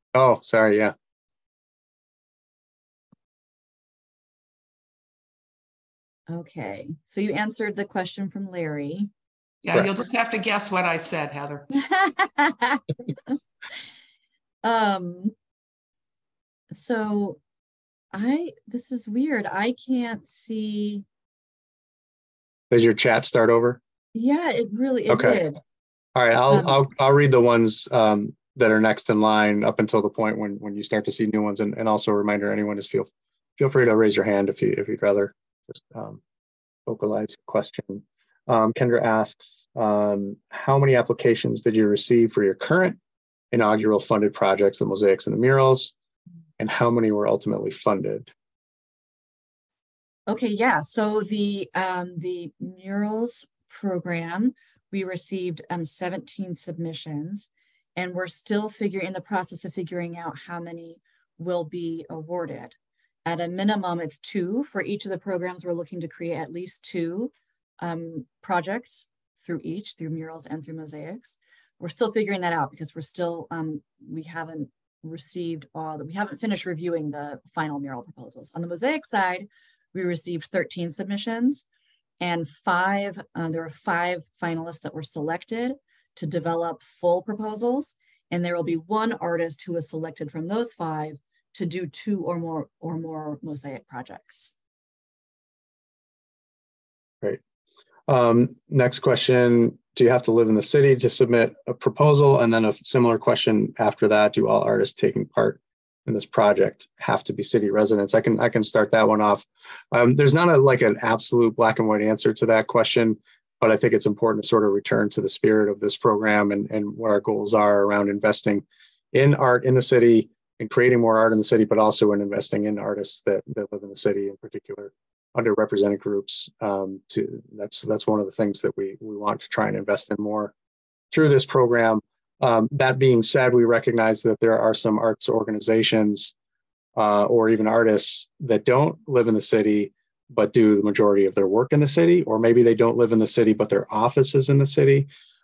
Oh, sorry, yeah. Okay, so you answered the question from Larry. Yeah, you'll just have to guess what I said, Heather. um, so I, this is weird. I can't see. Does your chat start over? Yeah, it really, it Okay. did. All right, I'll, Um, I'll, I'll read the ones um, that are next in line up until the point when, when you start to see new ones. And, and also a reminder, anyone is feel, feel free to raise your hand if you, if you'd rather just um, vocalize your question. Um, Kendra asks, um, how many applications did you receive for your current inaugural funded projects, the mosaics and the murals? And how many were ultimately funded? Okay, yeah, so the, um, the murals program, we received, um, seventeen submissions. And we're still figuring, in the process of figuring out how many will be awarded. At a minimum, it's two for each of the programs. We're looking to create at least two, um, projects through each, through murals and through mosaics. We're still figuring that out because we're still, um, we haven't received all, that, we haven't finished reviewing the final mural proposals. On the mosaic side, we received 13 submissions and five, uh, there were five finalists that were selected to develop full proposals. And there will be one artist who is selected from those five to do two or more or more mosaic projects. Um, next question, do you have to live in the city to submit a proposal? And then a similar question after that, do all artists taking part in this project have to be city residents? I can, I can start that one off. Um, there's not a, like an absolute black and white answer to that question, but I think it's important to sort of return to the spirit of this program and, and what our goals are around investing in art in the city and creating more art in the city, but also in investing in artists that, that live in the city in particular underrepresented groups. Um, to that's that's one of the things that we we want to try and invest in more through this program. Um, that being said we recognize that there are some arts organizations uh, or even artists that don't live in the city but do the majority of their work in the city or maybe they don't live in the city but their office is in the city